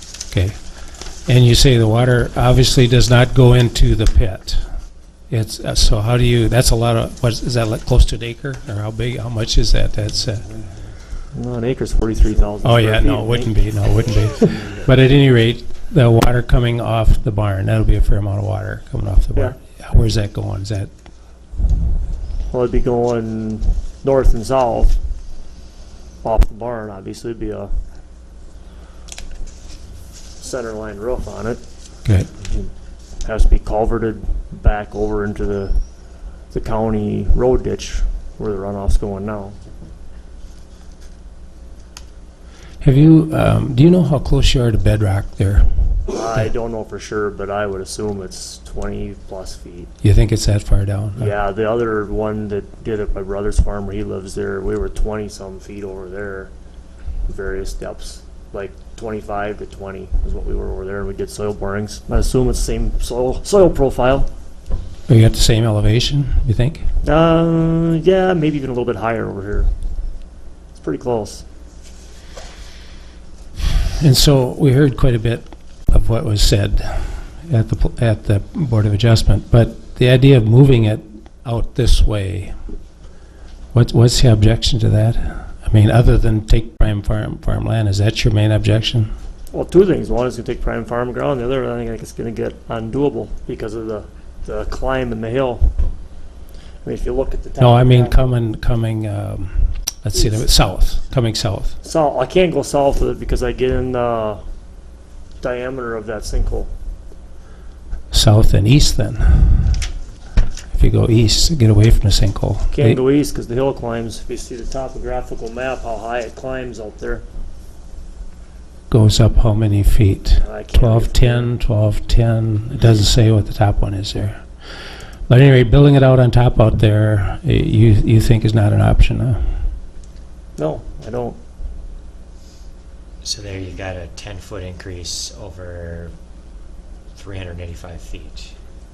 Okay. And you say the water obviously does not go into the pit. It's, uh, so how do you, that's a lot of, what, is that like close to an acre? Or how big, how much is that? That's, uh, No, an acre's forty-three thousand. oh yeah, no, it wouldn't be, no, it wouldn't be. But at any rate, the water coming off the barn, that'll be a fair amount of water coming off the barn. Where's that going? Is that, Well, it'd be going north and south off the barn, obviously, it'd be a center line roof on it. good, Has to be culverted back over into the, the county road ditch where the runoff's going now. Have you, um, do you know how close you are to bedrock there? I don't know for sure, but I would assume it's twenty-plus feet. You think it's that far down? Yeah, the other one that did it, my brother's farm where he lives there, we were twenty-some feet over there, various depths, like twenty-five to twenty is what we were over there, and we did soil borings. I assume it's same soil, soil profile. Are you at the same elevation, you think? Uh, yeah, maybe even a little bit higher over here. It's pretty close. And so we heard quite a bit of what was said at the, pl- at the Board of Adjustment, but the idea of moving it out this way, what, what's the objection to that? I mean, other than take prime farm, farmland, is that your main objection? Well, two things. One is gonna take prime farm ground, the other, I think it's gonna get undoable because of the, the climb in the hill. I mean, if you look at the top. No, I mean of- coming, coming, um, let's see, south, coming south. So I can't go south of it because I get in the diameter of that sinkhole. South and east then. If you go east, get away from the sinkhole. Can't They- go east because the hill climbs. If you see the topographical map, how high it climbs out there. Goes up how many feet? I can't read Twelve, from there. ten, twelve, ten. It doesn't say what the top one is there. But anyway, building it out on top out there, eh, you, you think is not an option, huh? No, I don't. So there you got a ten-foot increase over three hundred and eighty-five feet.